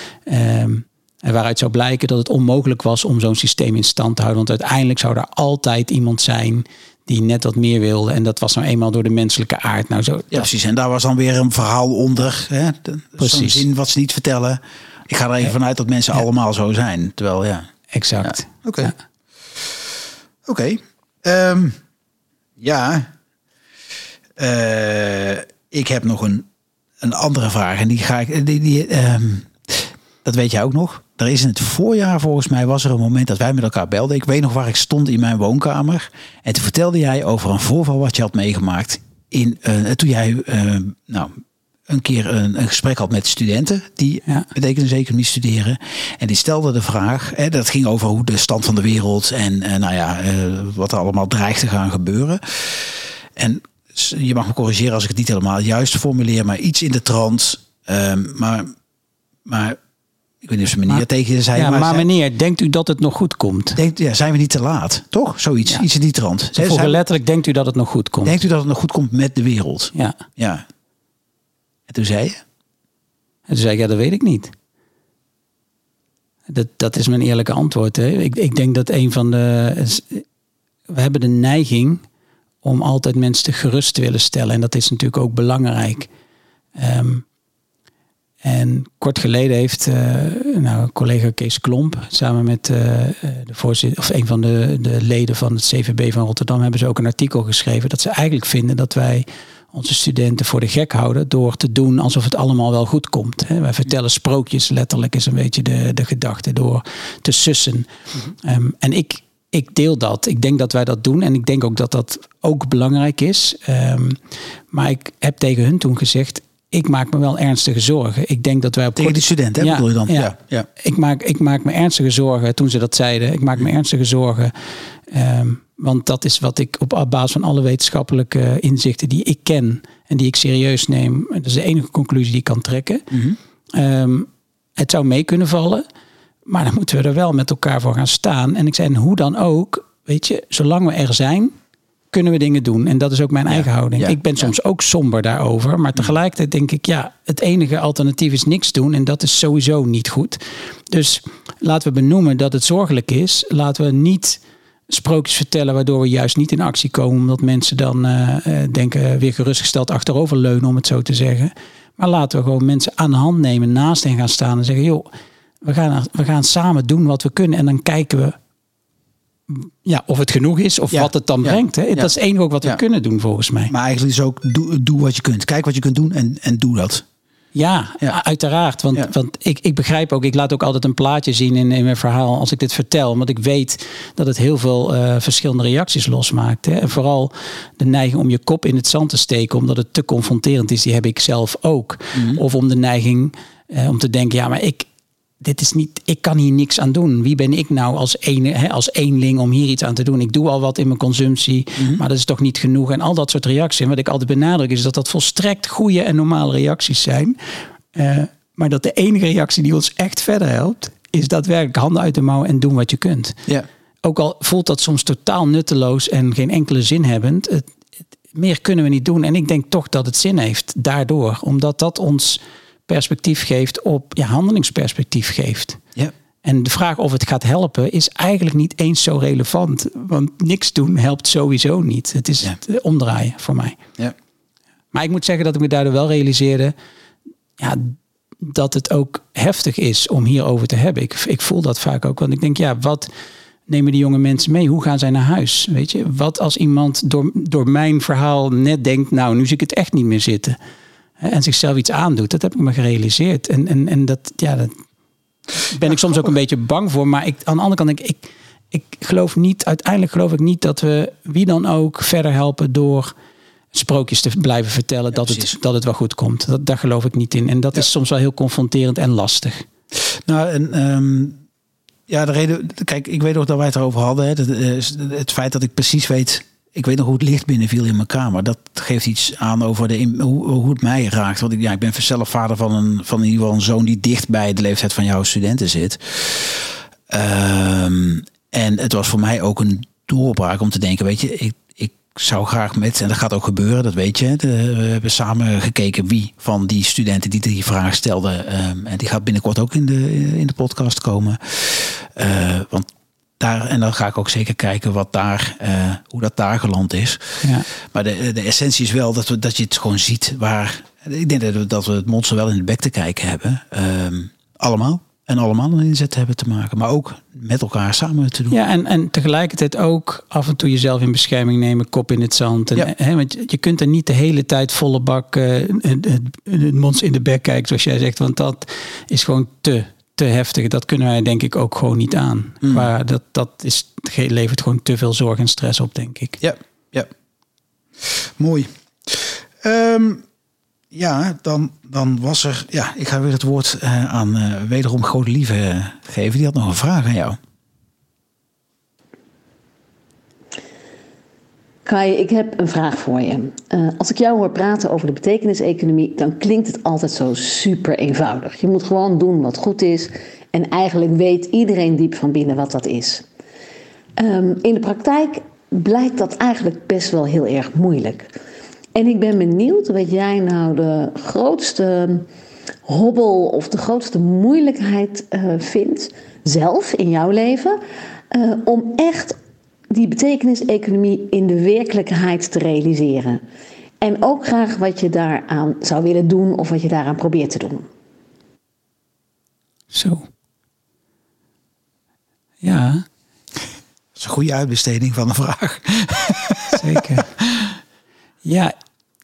ehm, en waaruit zou blijken dat het onmogelijk was om zo'n systeem in stand te houden. Want uiteindelijk zou er altijd iemand zijn die net wat meer wilde. En dat was nou eenmaal door de menselijke aard. Nou, zo, Ja, dat- precies. En daar was dan weer een verhaal onder. Hè? De- Precies. Zin wat ze niet vertellen. Ik ga er even vanuit dat mensen allemaal zo zijn. Terwijl, ja. exact. Oké. Oké. Ehm, ja. Eh, ik heb nog een, een andere vraag. En die ga ik. Die, die, ehm, dat weet jij ook nog. Er is in het voorjaar volgens mij was er een moment dat wij met elkaar belden. Ik weet nog waar ik stond in mijn woonkamer. En toen vertelde jij over een voorval wat je had meegemaakt in, uh, toen jij uh, nou, een keer een, een, gesprek had met studenten die Ja. betekenis-economie studeren. En die stelden de vraag, hè, dat ging over hoe de stand van de wereld en eh, nou ja, eh, wat er allemaal dreigt te gaan gebeuren. En je mag me corrigeren als ik het niet helemaal juist formuleer, maar iets in de trant. ehm, maar, maar ik weet niet of ze meneer Maar- tegen zei, ja, maar, zei- meneer, denkt u dat het nog goed komt? denkt, ja, zijn we niet te laat? Toch? Zoiets, Ja. iets in die trant. Ze vroegen letterlijk, denkt u dat het nog goed komt? denkt u dat het nog goed komt met de wereld? Ja. Ja. En toen zei je? En toen zei ik, ja, dat weet ik niet. Dat, dat is mijn eerlijke antwoord. Hè. Ik, ik denk dat een van de... We hebben de neiging om altijd mensen te gerust te willen stellen. En dat is natuurlijk ook belangrijk. Ehm, en kort geleden heeft eh, nou, collega Kees Klomp samen met eh, de voorzitter of een van de, de leden van het CVB van Rotterdam hebben ze ook een artikel geschreven dat ze eigenlijk vinden dat wij onze studenten voor de gek houden door te doen alsof het allemaal wel goed komt. Hè. Wij vertellen sprookjes, letterlijk is een beetje de, de gedachte, door te sussen. Ehm, en ik, ik deel dat. Ik denk dat wij dat doen en ik denk ook dat dat ook belangrijk is. Ehm, maar ik heb tegen hun toen gezegd, ik maak me wel ernstige zorgen. Ik denk dat wij op Tegen korte- die student, hè, Ja, bedoel je dan? ja. Ja, ja. Ik, maak, ik maak me ernstige zorgen toen ze dat zeiden. Ik maak me ernstige zorgen. ehm, want dat is wat ik op basis van alle wetenschappelijke inzichten die ik ken en die ik serieus neem. Dat is de enige conclusie die ik kan trekken. Ehm, het zou mee kunnen vallen. Maar dan moeten we er wel met elkaar voor gaan staan. En ik zei, en hoe dan ook, weet je, zolang we er zijn, kunnen we dingen doen. En dat is ook mijn eigen houding. ja, ik ben soms ook somber daarover. Maar tegelijkertijd denk ik, ja, het enige alternatief is niks doen. En dat is sowieso niet goed. Dus laten we benoemen dat het zorgelijk is. Laten we niet sprookjes vertellen waardoor we juist niet in actie komen. Omdat mensen dan eh, eh, denken weer gerustgesteld achterover leunen, om het zo te zeggen. Maar laten we gewoon mensen aan de hand nemen, naast hen gaan staan en zeggen, joh, we gaan, we gaan samen doen wat we kunnen. En dan kijken we ja, of het genoeg is of Ja, wat het dan ja, brengt. Hè? ja. Dat is het enige ook wat we kunnen doen volgens mij. Maar eigenlijk is ook, doe, doe wat je kunt. Kijk wat je kunt doen en, en doe dat. Ja, Ja. uiteraard. Want, Ja. want ik, ik begrijp ook, ik laat ook altijd een plaatje zien in, in mijn verhaal als ik dit vertel. Want ik weet dat het heel veel eh, verschillende reacties losmaakt. Hè. En vooral de neiging om je kop in het zand te steken omdat het te confronterend is, die heb ik zelf ook. Of om de neiging eh, om te denken, ja, maar ik, dit is niet, ik kan hier niks aan doen. Wie ben ik nou als, ene, hè, als eenling om hier iets aan te doen? Ik doe al wat in mijn consumptie, maar dat is toch niet genoeg. En al dat soort reacties. En wat ik altijd benadruk is dat dat volstrekt goede en normale reacties zijn. Eh, maar dat de enige reactie die ons echt verder helpt, is daadwerkelijk handen uit de mouw en doen wat je kunt. Ja. Ook al voelt dat soms totaal nutteloos en geen enkele zin hebbend, het, het- meer kunnen we niet doen. En ik denk toch dat het zin heeft daardoor, omdat dat ons perspectief geeft op ja, handelingsperspectief geeft. Ja. En de vraag of het gaat helpen is eigenlijk niet eens zo relevant. Want niks doen helpt sowieso niet. Het is Ja. het omdraaien voor mij. Ja. Maar ik moet zeggen dat ik me daardoor wel realiseerde ja, dat het ook heftig is om hierover te hebben. Ik, ik voel dat vaak ook. Want ik denk, ja, wat nemen die jonge mensen mee? Hoe gaan zij naar huis? Weet je, wat als iemand door, door mijn verhaal net denkt, nou, nu zie ik het echt niet meer zitten. En zichzelf iets aandoet. Dat heb ik me gerealiseerd. En, en, en dat, ja, dat ben ik soms ook een beetje bang voor. Maar ik, aan de andere kant denk ik, ik, ik geloof niet, uiteindelijk geloof ik niet dat we wie dan ook verder helpen door sprookjes te blijven vertellen dat, precies. het, dat het wel goed komt. Dat, daar geloof ik niet in. En dat is soms wel heel confronterend en lastig. Nou, en ehm, ja, de reden. Kijk, ik weet nog dat wij het erover hadden. Hè, dat, eh, het feit dat ik precies weet. Ik weet nog hoe het licht binnenviel in mijn kamer. Dat geeft iets aan over de, hoe, hoe het mij raakt. Want ik, ja, ik ben zelf vader van, een, van in ieder geval een zoon die dicht bij de leeftijd van jouw studenten zit. Ehm, en het was voor mij ook een doorbraak om te denken, weet je, ik, ik zou graag met, en dat gaat ook gebeuren, dat weet je. De, we hebben samen gekeken wie van die studenten die die vraag stelden. ehm, en die gaat binnenkort ook in de, in de podcast komen. Eh, want daar, en dan ga ik ook zeker kijken wat daar, eh, hoe dat daar geland is. Ja. Maar de, de essentie is wel dat, we, dat je het gewoon ziet waar. Ik denk dat we, dat we het monster wel in de bek te kijken hebben. Ehm, allemaal. En allemaal een inzet hebben te maken. Maar ook met elkaar samen te doen. Ja, en, en tegelijkertijd ook af en toe jezelf in bescherming nemen, kop in het zand. En, Ja. hè, want je- kunt er niet de hele tijd volle bak eh, het, het, het monster in de bek kijken, zoals jij zegt. Want dat is gewoon te, te heftig. Dat kunnen wij denk ik ook gewoon niet aan. Mm. Maar dat, dat is, levert gewoon te veel zorg en stress op, denk ik. Ja, ja. Mooi. Ehm, ja, dan, dan was er... Ja, ik ga weer het woord eh, aan uh, wederom Grote Lieve uh, geven. Die had nog een vraag aan jou. Kai, ik heb een vraag voor je. Uh, als ik jou hoor praten over de betekeniseconomie, dan klinkt het altijd zo super eenvoudig. Je moet gewoon doen wat goed is. En eigenlijk weet iedereen diep van binnen wat dat is. Um, in de praktijk blijkt dat eigenlijk best wel heel erg moeilijk. En ik ben benieuwd wat jij nou de grootste hobbel of de grootste moeilijkheid uh, vindt, zelf in jouw leven, uh, om echt die betekeniseconomie in de werkelijkheid te realiseren. En ook graag wat je daaraan zou willen doen of wat je daaraan probeert te doen. Zo. Ja. Dat is een goede uitbesteding van de vraag. Zeker. Ja,